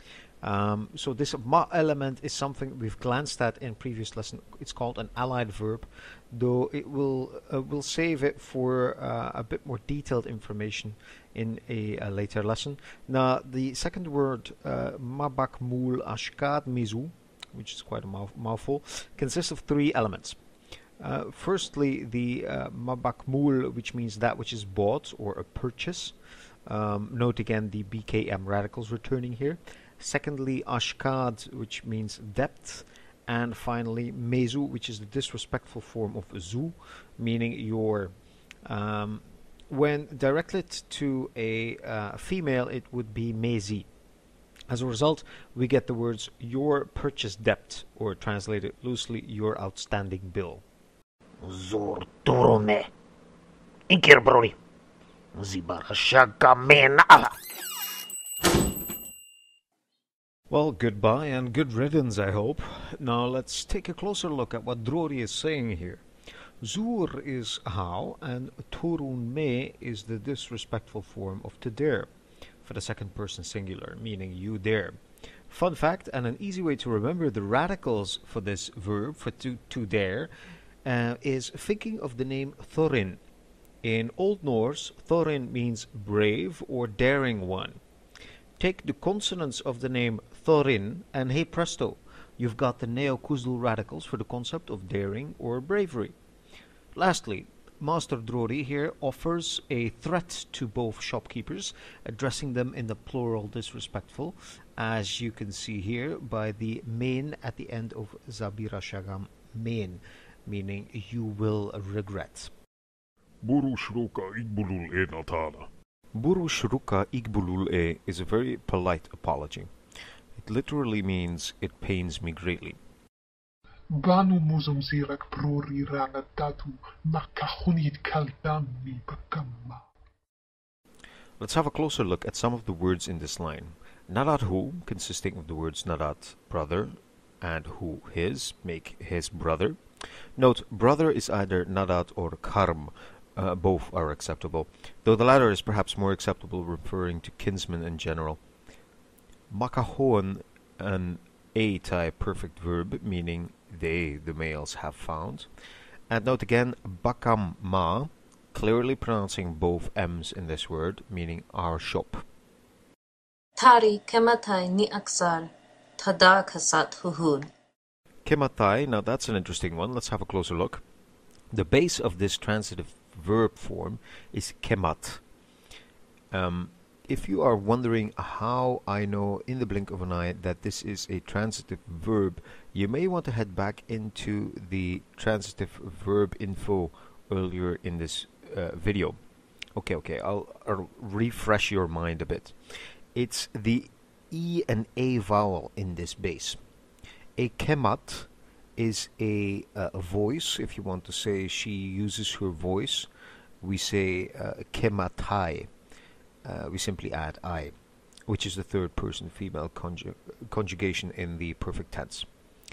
um, so this ma element is something we've glanced at in previous lesson. It's called an allied verb, though it will uh, will save it for uh, a bit more detailed information in a, a, later lesson. Now the second word uh, mabak mul ashkad mizu, which is quite a mouthful, consists of three elements. Uh, firstly, the uh, mabak which means that which is bought or a purchase. Um, note again the BKM radicals returning here. Secondly, ashkad, which means depth. And finally, mezu, which is the disrespectful form of zu, meaning your. Um, when directed to a uh, female, it would be mezi. As a result, we get the words your purchase debt, or translated loosely, your outstanding bill. Zor turone. Inkir brori. Zibara shaka mena. Well, goodbye and good riddance, I hope. Now let's take a closer look at what Drori is saying here. Zur is how, and turun me is the disrespectful form of to dare, for the second person singular, meaning you dare. Fun fact, and an easy way to remember the radicals for this verb, for to, to dare, uh, is thinking of the name Thorin. In Old Norse, Thorin means brave or daring one. Take the consonants of the name Thorin, and hey presto, you've got the Neo-Khuzdul radicals for the concept of daring or bravery. Lastly, Master Drori here offers a threat to both shopkeepers, addressing them in the plural disrespectful, as you can see here by the main at the end of Zabira Shagam main, meaning you will regret. Burushruka igbulul enatana. Burushruka igbulul e is a very polite apology. It literally means it pains me greatly. Banu muzum zirak prori rana datu makahunit kalbami bakama. Let's have a closer look at some of the words in this line. Nadat hu, consisting of the words nadat, brother, and hu, his, make his brother. Note, brother is either nadat or karm, uh, both are acceptable, though the latter is perhaps more acceptable referring to kinsmen in general. Makahoan, an A-type perfect verb, meaning they, the males, have found. And note again, bakam ma, clearly pronouncing both M's in this word, meaning our shop. Tari kematai ni aksar, tada kasat huhud. Kematai, now that's an interesting one. Let's have a closer look. The base of this transitive verb form is kemat. Um, if you are wondering how I know in the blink of an eye that this is a transitive verb, you may want to head back into the transitive verb info earlier in this uh, video. Okay, okay, I'll, I'll refresh your mind a bit. It's the E and A vowel in this base. A kemat is a, uh, a voice. If you want to say she uses her voice, we say uh, kematai. Uh, we simply add I, which is the third person female conju conjugation in the perfect tense.